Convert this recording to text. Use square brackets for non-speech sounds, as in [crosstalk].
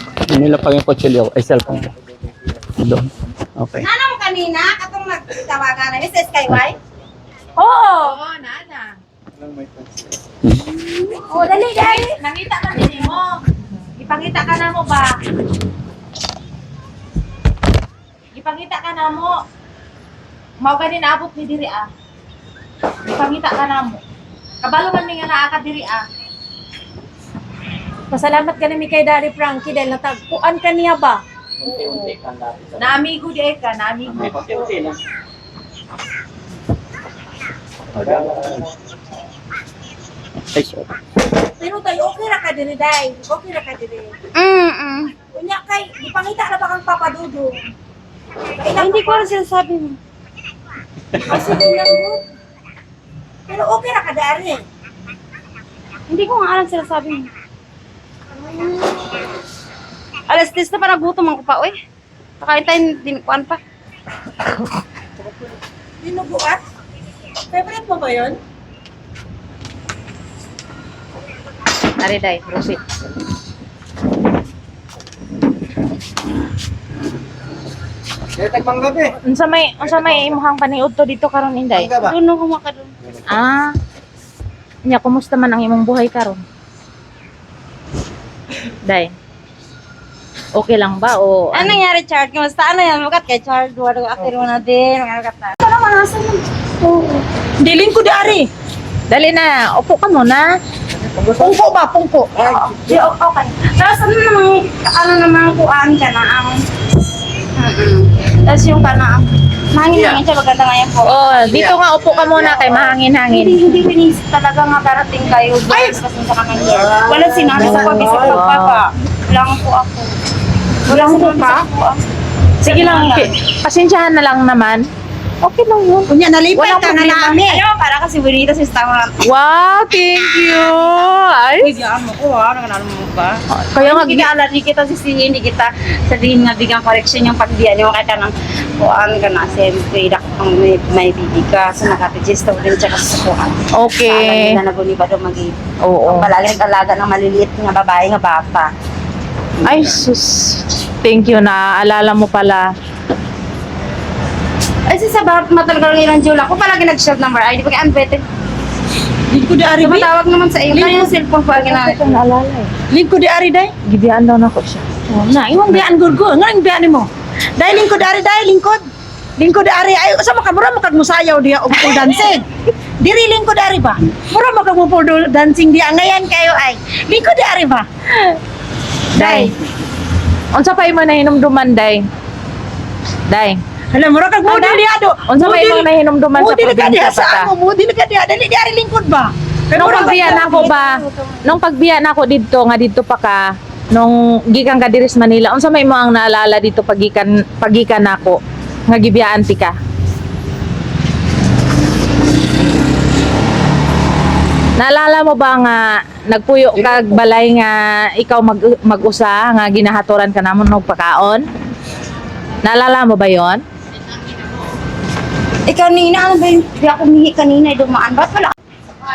Nilapag yung kutsilyo. Ay, cellphone ko. Doon. Okay. Ano mo kanina? Katong nagtawagan na. Mrs. Skyway? Oo. Oo, nana. Oh, dali dali. Nangita na din mo. Ipangita ka na mo ba? Ipangita ka na mo. Mao gani naabot ni diri ah. Ipangita ka na mo. Kabalo man mi nga naa ka diri ah. Pasalamat ka namin kay Daddy Frankie dahil natagpuan ka niya ba? Unti-unti ka lapit sa- Naamigo di ka, naamigo. Unti-unti. Ay, sorry. Pero tayo, okay ra ka diri, Day. Okay ra ka diri. Mm-mm. Kunya kay, di pangita na ba kang papadudo? Ay, hindi ko rin sinasabi mo. Kasi din lang mo. Pero okay ra ka dari. Hindi ko nga alam sinasabi mo. Alas 10 na para gutom ang pa, uy. Kakain tayo, dinikuan pa. Dinuguan? Favorite mo ba yun? Ari day, proceed. Kaya tagmang gabi. Unsa may unsa may imuhang paniud to dito karon inday? Doon ako makadun. Ah. Nya kumusta man ang imong buhay karon? Day. Okay lang ba o Ano nangyari, Chard? Kamusta? Ano yan? Magat kay Chard. Wala ko akiro na din. Magat na. Ano naman? Asan yun? Diling ko dari. Dali na, upo ka muna. Pungko ba? Pungko. Di, o- okay. Ano naman, ano naman kuhaan ka na ang... Mm-mm. Tapos yung ka na ang... Mahangin-hangin siya, maganda ngayon po. Oh, dito nga upo ka muna kay mahangin-hangin. Hindi, hindi pinisip talaga nga darating kayo. Ay! Kasi sa kakanya. Wala sinabi sa pabisip ko pa pa. Lang po ako. Wala po pa? Sige lang, pasensyahan na lang naman. Okay lang yun. Kunya nalipay Walang ka na namin. Mo, para kasi bonita sa restaurant. Wow, thank you. Ay, Bigyan mo ko, ha? Naganalan mo ba? kaya nga, Hindi kita hindi kita sisihin, hindi kita sabihin nga bigyan correction yung pagdiyan yung kahit anong kuan ka na siyempre dak ang may, may bibi ka so nakatigisto din siya kasi sa kuan. okay. Sana na naguni ba daw magi. Oo. Palagi nag-alaga ng maliliit nga babae nga bata. Ay, sus. Thank you na. Alala mo pala. Ay sa bahat matalaga lang ilang Jula ko palagi nag-shop number ID pag unvetted. Lingko di ari, bi. Tumatawag naman sa iyo. Kaya yung cellphone ko ang ginamit. Ito naalala eh. Lingko di ari, Day. Gibiyaan daw na ko siya. Oh, na, iwang biyaan gurgo. Nga ang biyaan mo. Dahil lingkod dari, dahil lingkod. Lingkod dari, ay, sa makabura makag musayaw diya o pole dancing. [laughs] Diri lingkod dari ba? Mura makag mo pole dancing diya. Ngayon kayo ay, lingkod dari ba? Day. Unsa pa imo na hinumduman, Day? Day. Alam, mura kag mo Ano? diya do. Unsa pa imong nahinumduman sa probinsya sa pa ta? ano, mudi ka diya. Dali di ari lingkod ba? Kay Nung pagbiya na ako ba, nung pagbiya na ako dito, nga dito pa ka, nung gikan ka diri sa Manila, unsa may mo ang naalala dito pagikan pagikan nako nga gibiyaan ti ka? Naalala mo ba nga nagpuyo kag balay nga ikaw mag mag-usa nga ginahatoran ka namon og pakaon? Naalala mo ba 'yon? Ikaw nina, ano ba yung di ako mihi kanina ay dumaan? Ba't wala?